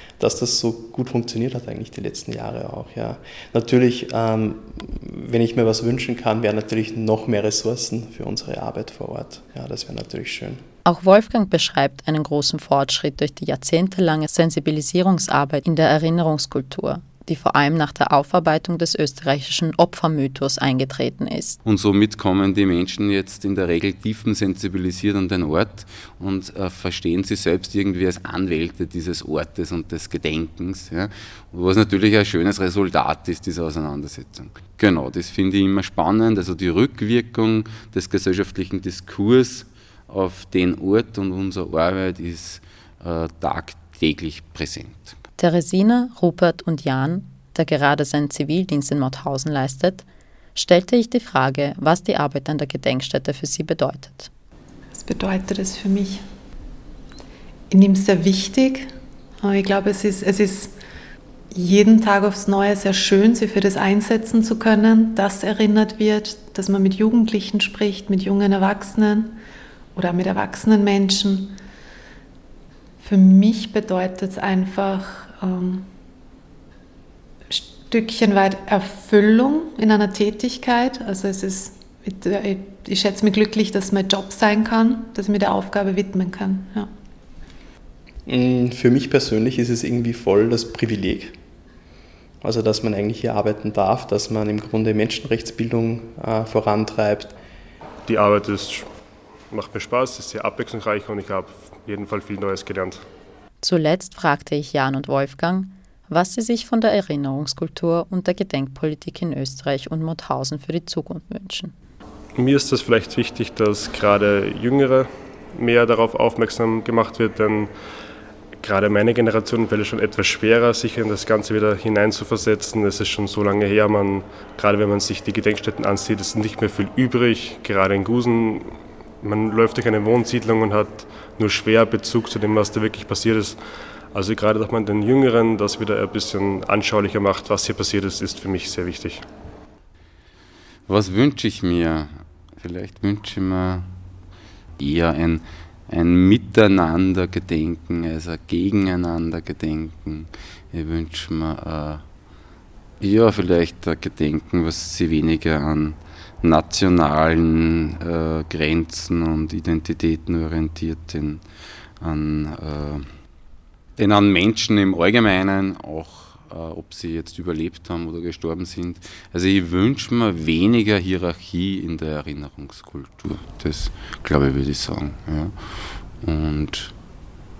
dass das so gut funktioniert hat eigentlich die letzten Jahre auch. Ja. Natürlich, ähm, wenn ich mir was wünschen kann, wären natürlich noch mehr Ressourcen für unsere Arbeit vor Ort. Ja, das wäre natürlich schön. Auch Wolfgang beschreibt einen großen Fortschritt durch die jahrzehntelange Sensibilisierungsarbeit in der Erinnerungskultur die vor allem nach der Aufarbeitung des österreichischen Opfermythos eingetreten ist. Und somit kommen die Menschen jetzt in der Regel tiefensensibilisiert an den Ort und äh, verstehen sich selbst irgendwie als Anwälte dieses Ortes und des Gedenkens, ja, was natürlich ein schönes Resultat ist, dieser Auseinandersetzung. Genau, das finde ich immer spannend, also die Rückwirkung des gesellschaftlichen Diskurs auf den Ort und unsere Arbeit ist äh, tagtäglich präsent. Teresina, Rupert und Jan, der gerade seinen Zivildienst in Mauthausen leistet, stellte ich die Frage, was die Arbeit an der Gedenkstätte für sie bedeutet. Was bedeutet es für mich? Ich nehme es sehr wichtig. Aber ich glaube, es ist, es ist jeden Tag aufs Neue sehr schön, sich für das einsetzen zu können, dass erinnert wird, dass man mit Jugendlichen spricht, mit jungen Erwachsenen oder mit erwachsenen Menschen. Für mich bedeutet es einfach, ähm, Stückchen weit Erfüllung in einer Tätigkeit. Also es ist, ich, ich schätze mich glücklich, dass es mein Job sein kann, dass ich mir der Aufgabe widmen kann. Ja. Mm, für mich persönlich ist es irgendwie voll das Privileg. Also dass man eigentlich hier arbeiten darf, dass man im Grunde Menschenrechtsbildung äh, vorantreibt. Die Arbeit ist, macht mir Spaß, ist sehr abwechslungsreich und ich habe auf jeden Fall viel Neues gelernt. Zuletzt fragte ich Jan und Wolfgang, was sie sich von der Erinnerungskultur und der Gedenkpolitik in Österreich und Mauthausen für die Zukunft wünschen. Mir ist es vielleicht wichtig, dass gerade Jüngere mehr darauf aufmerksam gemacht wird, denn gerade meine Generation fällt es schon etwas schwerer, sich in das Ganze wieder hineinzuversetzen. Es ist schon so lange her, man, gerade wenn man sich die Gedenkstätten ansieht, ist nicht mehr viel übrig. Gerade in Gusen man läuft durch eine Wohnsiedlung und hat nur schwer Bezug zu dem, was da wirklich passiert ist. Also gerade, dass man den Jüngeren das wieder ein bisschen anschaulicher macht, was hier passiert ist, ist für mich sehr wichtig. Was wünsche ich mir? Vielleicht wünsche ich mir eher ein, ein Miteinander-Gedenken, also ein Gegeneinander-Gedenken. Ich wünsche mir äh, ja, vielleicht ein Gedenken, was sie weniger an nationalen äh, Grenzen und Identitäten orientiert, den an, äh, den an Menschen im Allgemeinen, auch äh, ob sie jetzt überlebt haben oder gestorben sind. Also ich wünsche mir weniger Hierarchie in der Erinnerungskultur. Das glaube ich, würde ich sagen. Ja. Und